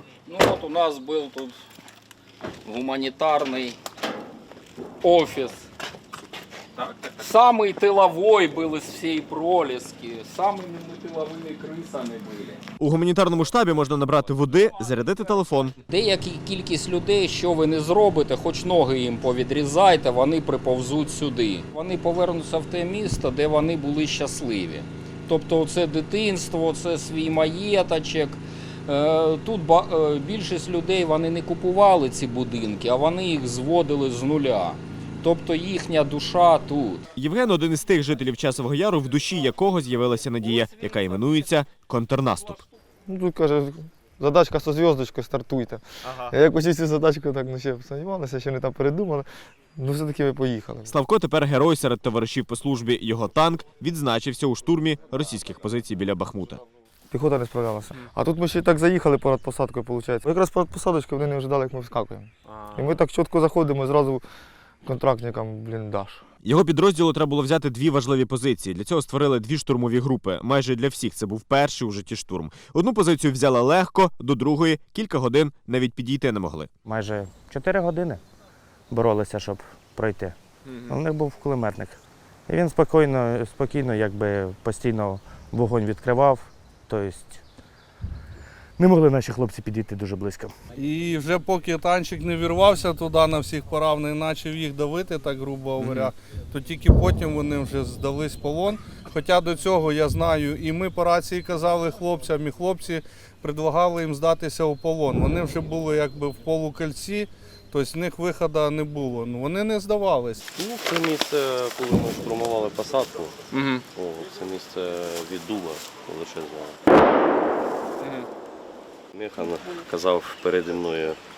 Ну вот у нас был тут гуманитарный офис. Самый тиловой был из всей пролески, самыми мы тиловыми крысами были. У гуманітарному штабі можна набрати води, зарядити телефон. Деякі кількість людей, що ви не зробите, хоч ноги їм повідрізайте, вони приповзуть сюди. Вони повернуться в те місто, де вони були щасливі. Тобто, це дитинство, це свій маєточок. Е, Тут е, більшість людей вони не купували ці будинки, а вони їх зводили з нуля. Тобто їхня душа тут. Євген один із тих жителів часового яру, в душі якого з'явилася надія, яка іменується контрнаступ. Ну, тут каже, задачка со зв'язочкою стартуйте. Я якось із цією задачкою так ну, ще сумнівалися, ще не там передумали. Ну, все-таки ми поїхали. Славко тепер герой серед товаришів по службі. Його танк відзначився у штурмі російських позицій біля Бахмута. Піхота не справлялася. А тут ми ще й так заїхали перед посадкою, виходить. Якраз перед посадочкою вони не ожидали, як ми вскакуємо. І ми так чітко заходимо, і зразу контрактникам бліндаж. Його підрозділу треба було взяти дві важливі позиції. Для цього створили дві штурмові групи. Майже для всіх це був перший у житті штурм. Одну позицію взяли легко, до другої кілька годин навіть підійти не могли. майже 4 години боролися, щоб пройти. У них був кулеметник. І він спокійно, спокійно якби постійно вогонь відкривав. Тобто не могли наші хлопці підійти дуже близько. І вже поки танчик не вірвався туди на всіх парав, не почав їх давити, так грубо говоря, то тільки потім вони вже здались полон. Хоча до цього я знаю, і ми по рації казали хлопцям, і хлопці предлагали їм здатися у полон. Вони вже були якби в полукольці, тобто з них виходу не було. Ну вони не здавались. Ну, це місце, коли ми штурмували посадку, Угу. о, це місце від дуба величезного. Механ казав переді мною